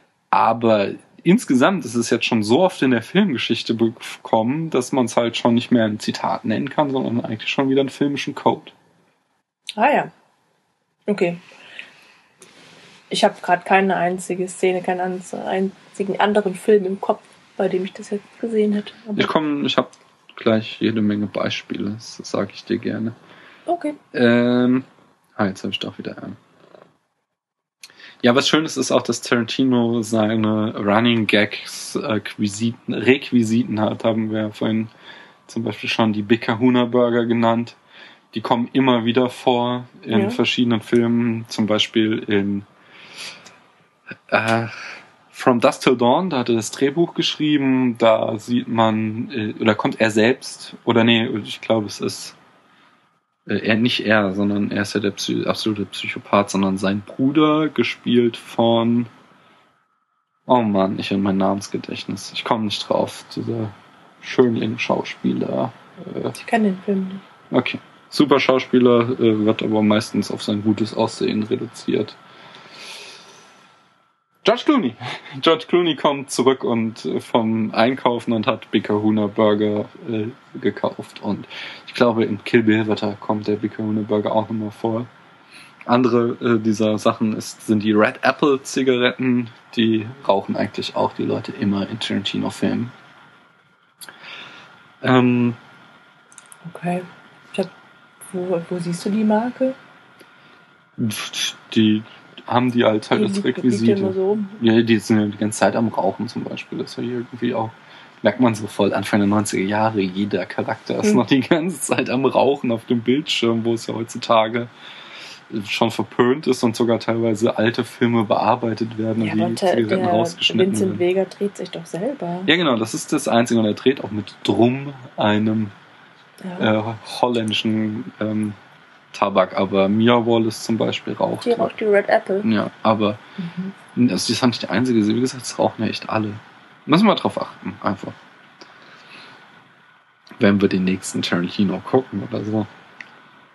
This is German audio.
Aber insgesamt ist es jetzt schon so oft in der Filmgeschichte gekommen, dass man es halt schon nicht mehr ein Zitat nennen kann, sondern eigentlich schon wieder einen filmischen Code. Ah ja. Okay. Ich habe gerade keine einzige Szene, keinen einzigen anderen Film im Kopf, bei dem ich das jetzt gesehen hätte. Aber ich komme, ich habe gleich jede Menge Beispiele, das sage ich dir gerne. Okay. Ähm, ah, jetzt habe ich doch wieder einen. Ja, was schön ist, ist auch, dass Tarantino seine Running Gags, äh, Quisiten, Requisiten hat, haben wir vorhin zum Beispiel schon die Big Kahuna Burger genannt. Die kommen immer wieder vor in Ja. verschiedenen Filmen, zum Beispiel in äh, From Dusk Till Dawn, da hat er das Drehbuch geschrieben, da sieht man, äh, oder kommt er selbst, oder nee, ich glaube es ist er nicht er, sondern er ist ja der Psy absolute Psychopath, sondern sein Bruder, gespielt von Oh Mann, ich in mein Namensgedächtnis. Ich komme nicht drauf. Dieser Schönling-Schauspieler. Äh, Ich kann den Film nicht. okay. Super Schauspieler, äh, wird aber meistens auf sein gutes Aussehen reduziert. George Clooney. George Clooney kommt zurück und äh, vom Einkaufen und hat Big Kahuna Burger äh, gekauft. Und ich glaube, in Kill Bill wird kommt der Big Kahuna Burger auch nochmal vor. Andere äh, dieser Sachen ist, sind die Red Apple Zigaretten. Die rauchen eigentlich auch die Leute immer in Tarantino-Filmen. Ähm, Okay. Hab, wo, wo siehst du die Marke? die haben die halt als liegt- liegt Requisite. so. Ja, die sind ja die ganze Zeit am Rauchen zum Beispiel. Das ist ja hier irgendwie auch, merkt man so voll Anfang der 90er Jahre, jeder Charakter ist Hm. noch die ganze Zeit am Rauchen auf dem Bildschirm, wo es ja heutzutage schon verpönt ist und sogar teilweise alte Filme bearbeitet werden Ja, und die Zigaretten rausgeschnitten Vincent werden. Vega dreht sich doch selber. Ja, genau, das ist das Einzige. Und er dreht auch mit Drum, einem Ja. äh, holländischen ähm, Tabak. Aber Mia Wallace zum Beispiel raucht. Die raucht die Red Apple. Ja, aber Mhm. also das ist nicht die einzige. Wie gesagt, es rauchen ja echt alle. Müssen wir drauf achten, einfach. Wenn wir den nächsten Tarantino gucken oder so.